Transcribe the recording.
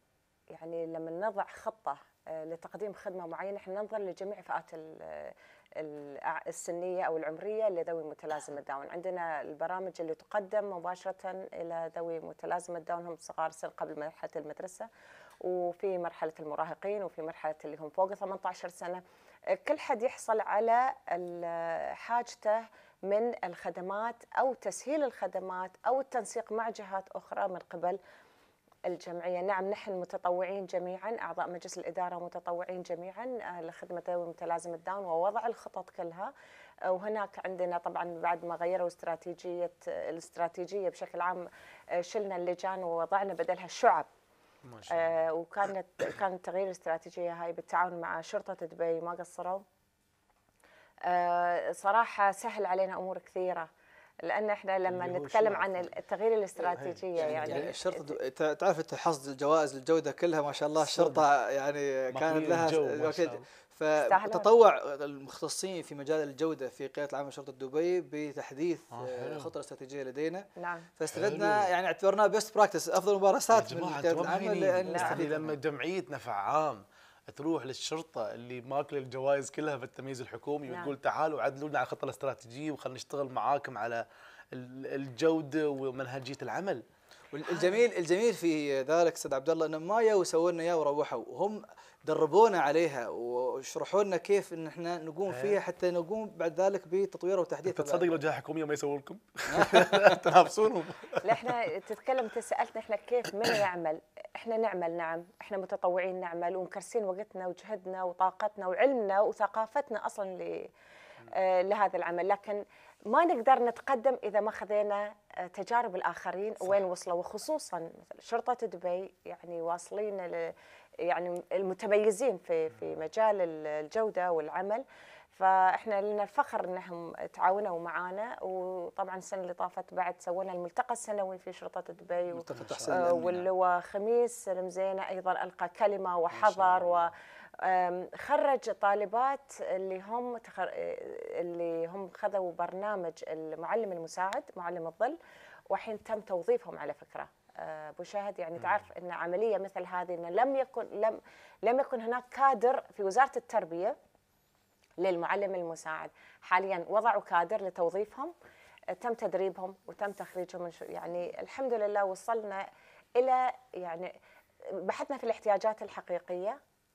يعني لما نضع خطة آه، لتقديم خدمة معينة إحنا ننظر لجميع فئات ال- ال- السنية أو العمرية لذوي متلازمة داون، عندنا البرامج اللي تقدم مباشرة إلى ذوي متلازمة داون هم صغار سن قبل مرحلة المدرسة وفي مرحلة المراهقين وفي مرحلة اللي هم فوق 18 سنة، آه، كل حد يحصل على حاجته من الخدمات أو تسهيل الخدمات أو التنسيق مع جهات أخرى من قبل الجمعية. نعم نحن متطوعين جميعا أعضاء مجلس الإدارة متطوعين جميعا آه، لخدمة ذوي متلازمة داون ووضع الخطط كلها. آه، وهناك عندنا طبعا بعد ما غيروا استراتيجية الاستراتيجية بشكل عام آه، شلنا اللجان ووضعنا بدلها الشعب ما شاء الله. آه، وكانت كان تغيير الاستراتيجية هاي بالتعاون مع شرطة دبي ما قصروا. آه، صراحة سهل علينا أمور كثيرة لأن إحنا لما نتكلم عن؟ التغيير الاستراتيجية يعني, يعني, الشرطه تعرف أنت حصد الجوائز الجوده كلها ما شاء الله الشرطة يعني كانت لها. فتطوع المختصين في مجال الجودة في قيادة العامه شرطة دبي بتحديث آه، آه،. الخطة الاستراتيجية لدينا نعم فاستفدنا. يعني اعتبرناها بيست براكتس أفضل ممارسات يا من قيادة العامه مهنيين. لأن يعني نستفيد لما. جمعيتنا فعام تروح للشرطة اللي ماكلة الجوائز كلها بالتمييز الحكومي نعم. وتقول تعالوا عدلوا لنا على الخطه الاستراتيجية وخلينا نشتغل معاكم على ال- الجودة ومنهجية العمل والجميل الجميل في ذلك أستاذ عبد الله انهم ما يو سووا لنا اياه وروحوا وهم دربونا عليها وشرحوا لنا كيف إن إحنا نقوم إيه. فيها حتى نقوم بعد ذلك بتطويرها أنت وتحديثها تصدق. لو جهه حكومية ما يسووا لكم تنافسونهم لا إحنا تتكلم انت سالتنا إحنا كيف من يعمل إحنا نعمل نعم. إحنا متطوعين نعمل ومكرسين وقتنا وجهدنا وطاقتنا وعلمنا وثقافتنا أصلا ل آه، لهذا العمل. لكن ما نقدر نتقدم إذا ما خذينا آه، تجارب الآخرين صح. وين وصلوا. وخصوصا مثل شرطة دبي يعني واصلين يعني المتميزين في في مجال ال- الجودة والعمل. فإحنا لنا الفخر إنهم تعاونوا معنا وطبعا السنة اللي طافت بعد سوينا الملتقى السنوي في شرطة دبي ملتقى تحسين آه،. واللي هو خميس المزينه أيضا ألقى كلمة وحضر و خرج طالبات اللي هم تخر... آه، اللي هم خذوا برنامج المعلم المساعد معلم الظل وحين تم توظيفهم على فكرة. أبو شاهد يعني تعرف إن عملية مثل هذه إن لم يكن لم لم يكن هناك كادر في وزارة التربية للمعلم المساعد. حاليا وضعوا كادر لتوظيفهم آه، تم تدريبهم وتم تخريجهم يعني الحمد لله وصلنا إلى يعني بحثنا في الاحتياجات الحقيقية